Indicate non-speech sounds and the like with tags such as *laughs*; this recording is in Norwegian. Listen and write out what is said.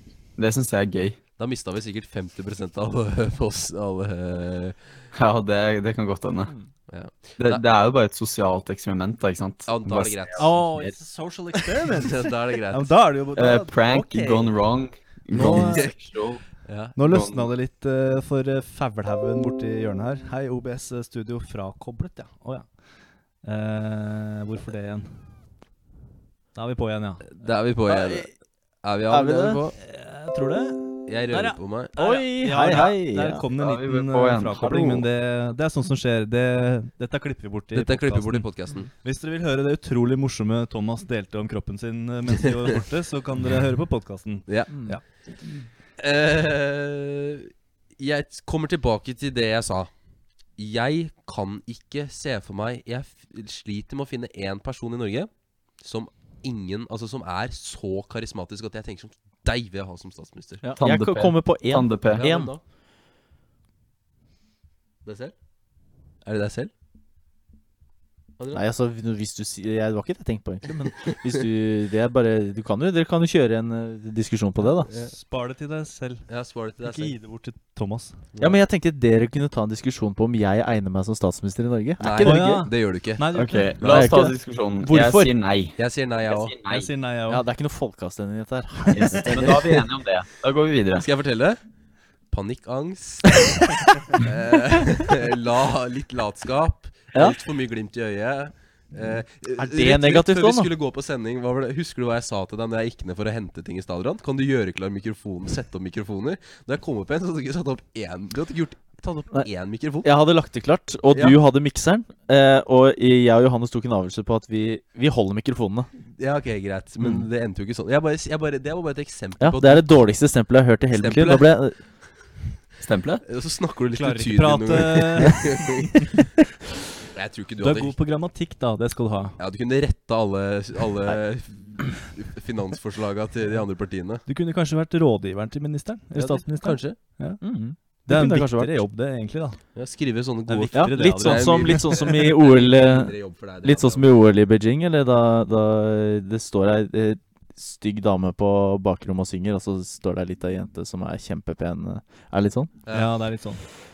Det syns jeg er gøy. *laughs* Da mista vi sikkert 50 av alle eh, oss alle Ja, det, det kan godt hende. Mm, Ja. Det, det er jo bare et sosialt eksperiment, da, ikke sant? Ja, da er det Bare- greit. Oh, it's a social experiment. Da er det ja, men greit. da er det jo da, Eh, prank ok. gone wrong. Nå- Gone sexual. Ja. Nå løsna det litt eh, for eh, Fævelhaugen borti hjørnet her. Hei, OBS eh, Studio frakoblet, ja. Å ja. Eh, hvorfor det igjen? Da er vi på igjen, ja. Da er vi på igjen. Er vi av? Er vi Det er det? vi på. Jeg Eh, tror det. Jeg Der, rører ja. på meg. Oi, Ja, hei, ja, hei. Der Ja. kom det Da en er vi liten på eh, igjen. frakobling, Hallo. men det, det er sånt som skjer. Det, dette klipper vi bort i Dette klipper vi bort i podcasten. podkasten. Hvis dere vil høre det utrolig morsomme Thomas delte om kroppen sin eh, mens vi var borte, så kan dere høre på podkasten. Mm. Ja. Eh, jeg t- kommer tilbake til det jeg sa. Jeg kan ikke se for meg Jeg f sliter med å finne én person i Norge som ingen Altså som er så karismatisk at jeg tenker som deg vil jeg ha som statsminister. Ja. Jeg Tande-P. kan komme på én. Tande-P. Ja, En. hvem da? Deg selv? Er det deg selv? Adrian? Nei, altså, hvis du sier Jeg det var ikke det jeg tenkte på, egentlig. Men hvis du Det er bare Du kan jo Dere kan jo kjøre en eh, diskusjon på det, da. Spar det til deg selv. Jeg har svart til deg Ikke selv. gi det bort til Thomas. Ja, men jeg tenkte dere kunne ta en diskusjon på om jeg egner meg som statsminister i Norge. Nei, Er ikke det Å, gøy? ja. det gjør du ikke. Nei, det gjør Ok, ikke det. la Nei, oss ta ikke det. diskusjonen. Hvorfor? Jeg sier nei. Jeg sier nei, jeg Jeg òg. sier nei. Jeg sier nei, Ja, jeg òg. det er ikke noe folkeavstemning i dette her. Yes. Men da er vi enige om det. Da går vi videre. Skal jeg fortelle? *laughs* Panikkangst. eh, la, litt latskap. Ja. Altfor mye glimt i øyet. Eh, Er det rett- rett negativt Før vi også, da? skulle gå på sending, hva var det? husker du hva jeg sa til deg når jeg gikk ned for å hente ting i stad? Adrian? Kan du gjøre klar mikrofonen, sette opp mikrofoner? Når jeg kom opp igjen, så hadde du ikke satt opp én Du hadde ikke gjort tatt opp Nei. én mikrofon. Jeg hadde lagt det klart, og du hadde mikseren. Eh, og jeg og Johannes tok en avgjørelse på at vi, vi holder mikrofonene. Ja, ok, greit. Men det endte jo ikke sånn. Jeg bare, jeg bare, det var bare et eksempel Mm. Ja, på Det er det dårligste stempelet jeg har hørt i hele mitt liv. Da ble jeg- Stempelet? Og så snakker du litt Klarer utydelig *laughs* ikke prate. noen *laughs* ganger. Jeg tror ikke du, Du er hadde god på grammatikk, da. Det skal du ha. Ja, du kunne retta alle, alle f- finansforslaga til de andre partiene. Du kunne kanskje vært rådgiveren til ministeren? Eller statsministeren? Kanskje. Mhm. Det er en kunne jeg kanskje viktigere jobb, det, egentlig. da Ja, skrive sånne Det er gode viktig. Ja, det, litt Adrian. sånn som, litt sånn som i Det OL er eh, mindre jobb for deg, det Litt er sånn som i OL i Beijing, eller da, da det står ei eh, stygg dame på bakrommet og synger, og så står det ei lita jente som er kjempepen. eh, Er litt sånn? Ja. Ja, det er litt sånn.